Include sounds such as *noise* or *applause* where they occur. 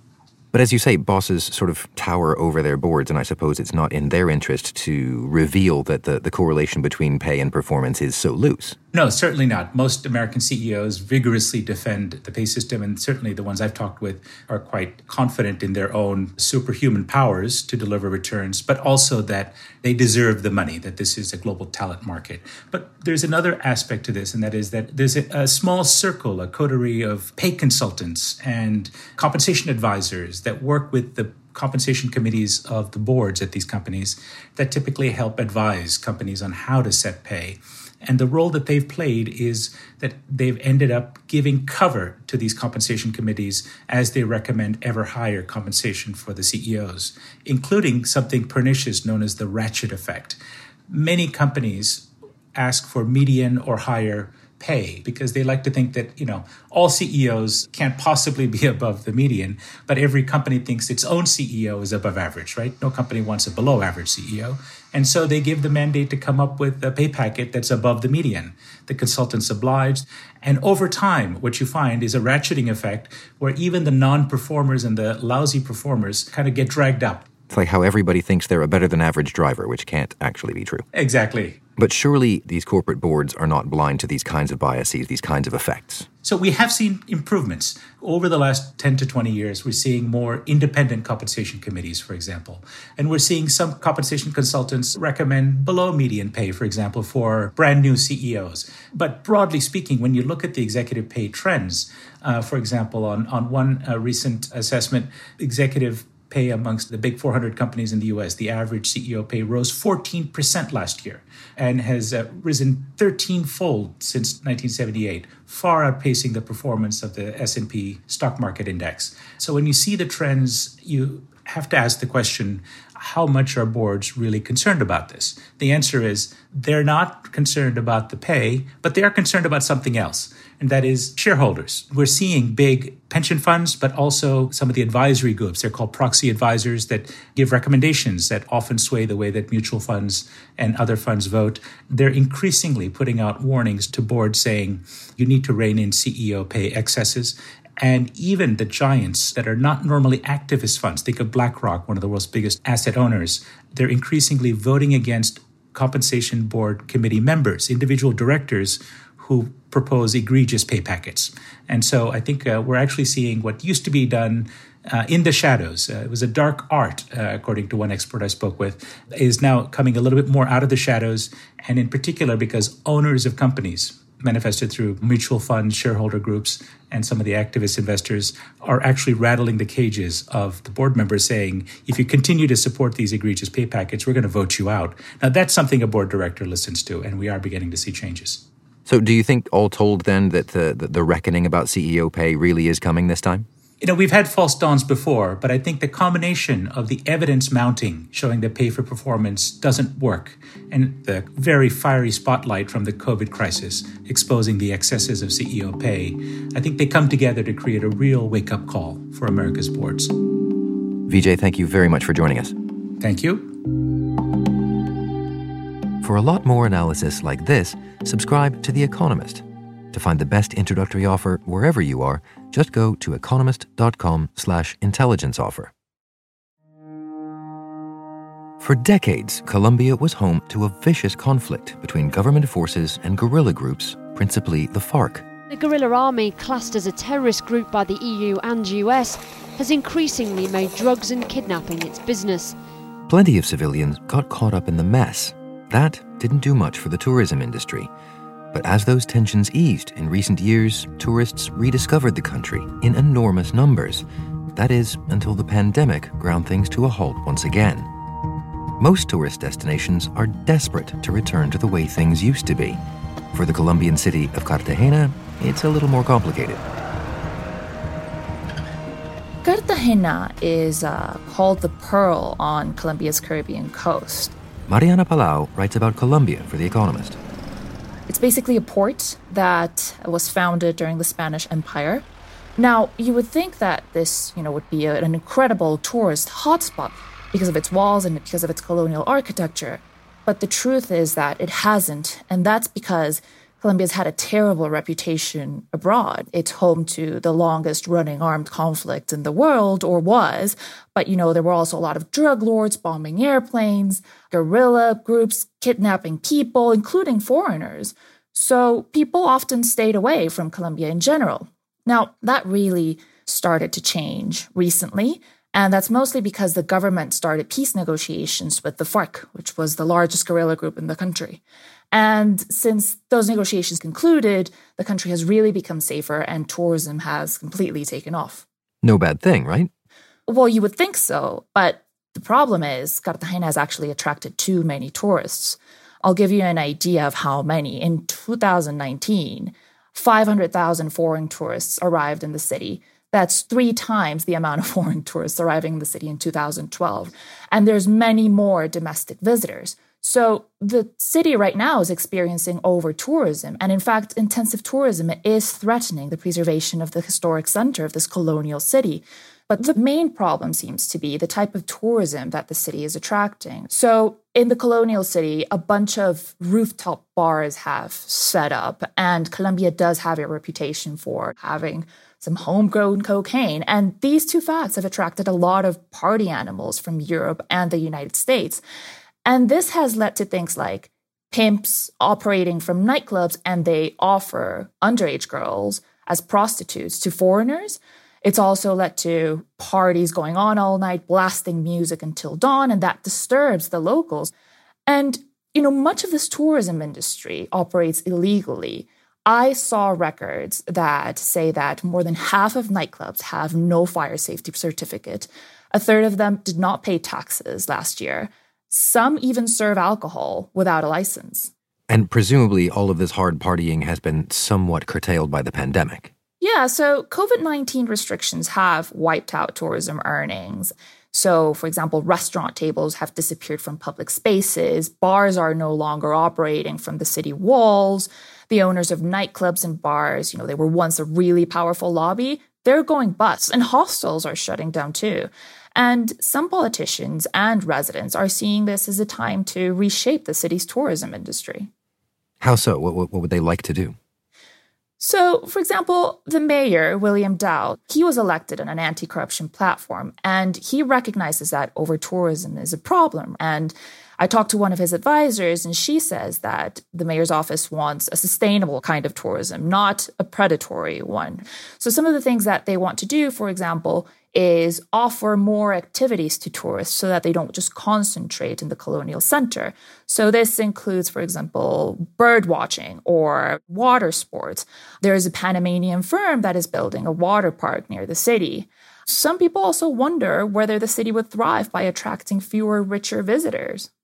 But as you say, bosses sort of tower over their boards, and I suppose it's not in their interest to reveal that the, the correlation between pay and performance is so loose. No, certainly not. Most American CEOs vigorously defend the pay system, and certainly the ones I've talked with are quite confident in their own superhuman powers to deliver returns, but also that they deserve the money, that this is a global talent market. But there's another aspect to this, and that is that there's a, a small circle, a coterie of pay consultants and compensation advisors that work with the compensation committees of the boards at these companies that typically help advise companies on how to set pay. And the role that they've played is that they've ended up giving cover to these compensation committees as they recommend ever higher compensation for the CEOs, including something pernicious known as the ratchet effect. Many companies ask for median or higher pay because they like to think that, you know, all CEOs can't possibly be *laughs* above the median, but every company thinks its own CEO is above average, right? No company wants a below average CEO. And so they give the mandate to come up with a pay packet that's above the median. The consultants obliged. And over time, what you find is a ratcheting effect where even the non performers and the lousy performers kind of get dragged up. It's like how everybody thinks they're a better than average driver, which can't actually be true. Exactly. But surely these corporate boards are not blind to these kinds of biases, these kinds of effects. So we have seen improvements. Over the last 10 to 20 years, we're seeing more independent compensation committees, for example. And we're seeing some compensation consultants recommend below median pay, for example, for brand new CEOs. But broadly speaking, when you look at the executive pay trends, uh, for example, on, on one uh, recent assessment, executive pay amongst the big 400 companies in the US, the average CEO pay rose 14% last year and has uh, risen 13-fold since 1978, far outpacing the performance of the S&P stock market index. So when you see the trends, you have to ask the question how much are boards really concerned about this? The answer is they're not concerned about the pay, but they are concerned about something else, and that is shareholders. We're seeing big pension funds, but also some of the advisory groups. They're called proxy advisors that give recommendations that often sway the way that mutual funds and other funds vote. They're increasingly putting out warnings to boards saying you need to rein in CEO pay excesses and even the giants that are not normally activist funds, think of BlackRock, one of the world's biggest asset owners, they're increasingly voting against compensation board committee members, individual directors who propose egregious pay packets. And so I think uh, we're actually seeing what used to be done uh, in the shadows. Uh, it was a dark art, uh, according to one expert I spoke with, is now coming a little bit more out of the shadows. And in particular, because owners of companies, manifested through mutual funds, shareholder groups, and some of the activist investors are actually rattling the cages of the board members saying, if you continue to support these egregious pay packets, we're going to vote you out. Now, that's something a board director listens to, and we are beginning to see changes. So, do you think, all told, then, that the, the, the reckoning about CEO pay really is coming this time? you know, we've had false dawns before, but I think the combination of the evidence mounting showing that pay for performance doesn't work and the very fiery spotlight from the COVID crisis exposing the excesses of CEO pay, I think they come together to create a real wake up call for America's boards. Vijay, thank you very much for joining us. Thank you. For a lot more analysis like this, subscribe to The Economist. To find the best introductory offer wherever you are, just go to economist.com slash intelligence offer. For decades, Colombia was home to a vicious conflict between government forces and guerrilla groups, principally the FARC. The guerrilla army, classed as a terrorist group by the EU and US, has increasingly made drugs and kidnapping its business. Plenty of civilians got caught up in the mess. That didn't do much for the tourism industry. But as those tensions eased in recent years, tourists rediscovered the country in enormous numbers. That is, until the pandemic ground things to a halt once again. Most tourist destinations are desperate to return to the way things used to be. For the Colombian city of Cartagena, it's a little more complicated. Cartagena is uh, called the Pearl on Colombia's Caribbean coast. Mariana Palau writes about Colombia for The Economist. It's basically a port that was founded during the Spanish Empire. Now, you would think that this, you know, would be an incredible tourist hotspot because of its walls and because of its colonial architecture. But the truth is that it hasn't, and that's because Colombia's had a terrible reputation abroad. It's home to the longest running armed conflict in the world, or was. But, you know, there were also a lot of drug lords bombing airplanes, guerrilla groups kidnapping people, including foreigners. So people often stayed away from Colombia in general. Now, that really started to change recently. And that's mostly because the government started peace negotiations with the FARC, which was the largest guerrilla group in the country. And since those negotiations concluded, the country has really become safer and tourism has completely taken off. No bad thing, right? Well, you would think so, but the problem is Cartagena has actually attracted too many tourists. I'll give you an idea of how many. In 2019, 500,000 foreign tourists arrived in the city. That's three times the amount of *laughs* foreign tourists arriving in the city in 2012. And there's many more domestic visitors. So the city right now is experiencing over tourism. And in fact, intensive tourism is threatening the preservation of the historic center of this colonial city. But the main problem seems to be the type of tourism that the city is attracting. So, in the colonial city, a bunch of rooftop bars have set up, and Colombia does have a reputation for having some homegrown cocaine. And these two facts have attracted a lot of party animals from Europe and the United States. And this has led to things like pimps operating from nightclubs and they offer underage girls as prostitutes to foreigners. It's also led to parties going on all night, blasting music until dawn, and that disturbs the locals. And, you know, much of this tourism industry operates illegally. I saw records that say that more than half of nightclubs have no fire safety certificate. A third of them did not pay taxes last year. Some even serve alcohol without a license. And presumably, all of this hard partying has been somewhat curtailed by the pandemic. Yeah, so COVID 19 restrictions have wiped out tourism earnings. So, for example, restaurant tables have disappeared from public spaces, bars are no longer operating from the city walls. The owners of nightclubs and bars, you know, they were once a really powerful lobby, they're going bust, and hostels are shutting down too. And some politicians and residents are seeing this as a time to reshape the city's tourism industry. How so? What, what, what would they like to do? So, for example, the mayor, William Dau, he was elected on an anti corruption platform, and he recognizes that over tourism is a problem. And I talked to one of his advisors, and she says that the mayor's office wants a sustainable kind of tourism, not a predatory one. So, some of the things that they want to do, for example, is offer more activities to tourists so that they don't just concentrate in the colonial center. So this includes, for example, bird watching or water sports. There is a Panamanian firm that is building a water park near the city. Some people also wonder whether the city would thrive by attracting fewer, richer visitors.